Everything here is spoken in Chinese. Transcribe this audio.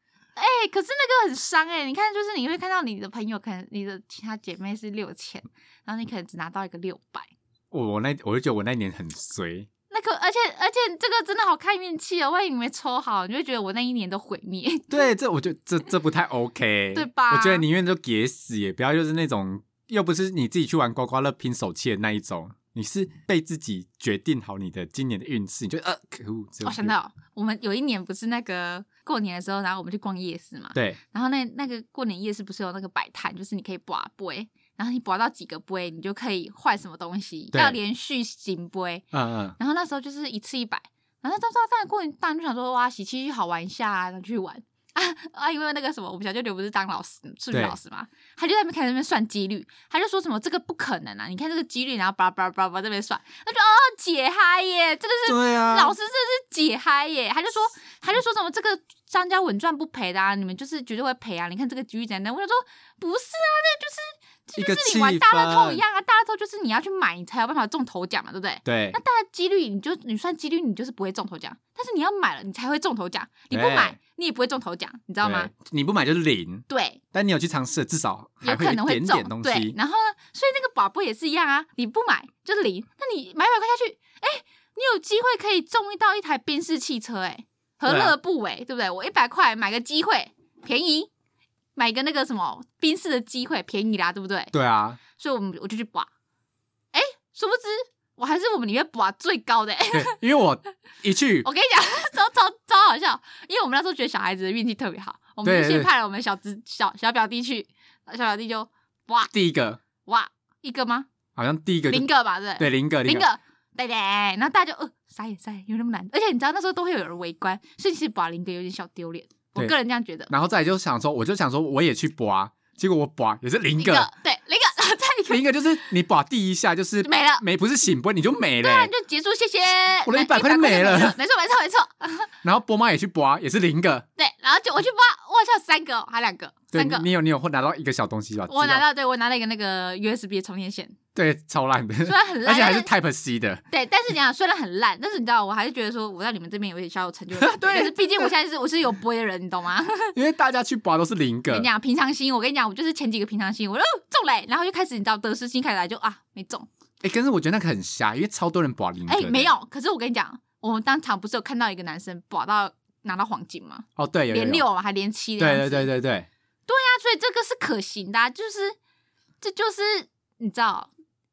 哎、可是那个很伤哎、你看，就是你会看到你的朋友，可能你的其他姐妹是六千，然后你可能只拿到一个六百。我我那我就觉得我那年很衰，那个，而且而且这个真的好看运气哦，万一你没抽好，你就会觉得我那一年都毁灭。对，这我就这这不 太 OK，对吧我觉得宁愿就给死，也不要就是那种又不是你自己去玩刮刮乐拼手气的那一种，你是被自己决定好你的今年的运势，你就呃可恶，这我哦想到我们有一年不是那个过年的时候，然后我们去逛夜市嘛，对然后那那个过年夜市不是有那个摆摊，就是你可以刮杯，然后你刮到几个杯，你就可以换什么东西，对要连续行杯。嗯嗯，然后那时候就是一次一百，然后到到当然过年当然就想说哇，喜气好玩一下、啊，然后去玩。 啊啊！因为那个什么，我们小舅舅不是当老师，数学对老师嘛，他就在那边开始那边算几率，他就说什么这个不可能啊！你看这个几率，然后叭叭叭叭这边算，他就哦解嗨耶，真的是对啊，老师这是解嗨耶，他就说他就说什么这个商家稳赚不赔的啊，你们就是绝对会赔啊！你看这个局域简单，我想说不是啊，那就是这一个就是你玩气大乐透氛一样啊，大乐透就是你要去买，你才有办法中头奖嘛，对不对？对那，大几率你就你算几率你就是不会中头奖，但是你要买了你才会中头奖，你不对买你也不会中头奖，你知道吗对？？你不买就是零，对，但你有去尝试，至少还有可能有一点中，点东对西，，然后呢，所以那个宝贝也是一样啊，你不买就是零，那你买百块下去，哎、你有机会可以中到一台宾士汽车、哎，何对啊乐而不为，对不对？我一百块买个机会，便宜，买个那个什么宾士的机会，便宜啦，对不对？对啊，所以我们我就去刮，哎、殊不知我还是我们里面刮最高的、哎对，因为我一去 我跟你讲，超超超好笑，因为我们那时候觉得小孩子的运气特别好，我们就对先对派了我们小侄小小表弟去，小表弟就哇第一个哇一个吗？好像第一个就零个吧，对不对零个零个，对对，然后大家就呃傻眼傻眼，有那么难，而且你知道那时候都会有人围观，所以其实把零个有点小丢脸，我对个人这样觉得。然后再来就想说，我就想说我也去拔，结果我拔也是零零 个， 对零个，然后再另一个就是你把第一下就是就没了没不是醒不会你就没了对啊，欸、你就结束，谢谢。我的那100块就就没了没错，没错，没错。然后波妈也去拔，也是零个。对，然后就我去挖，我好像有三个哦，还两个，对三个。你有你有会拿到一个小东西吧？我知道拿到，对我拿了一个那个 USB 充电线，对超烂的，虽然很 而烂，且还是但 Type C 的。。对，但是你讲虽然很烂，但是你知道，我还是觉得说我在你们这边有点小有成就感 对但是毕竟我现在是我是有 boy 的人，你 懂吗？因为大家去拔都是零跟个你，讲平常心，我跟你讲，我就是前几个平常心，我就、哦、中嘞、然后就开始你知道得失心开始来就啊没中，哎、可是我觉得那个很瞎，因为超多人拔零个。哎、没，有。可是我跟你讲，我们当场不是有看到一个男生保到拿到黄金吗？哦对，有连，有六嘛，还连七有的样对子。对对对对，那所以这个是可行的、啊，就是这就是你知道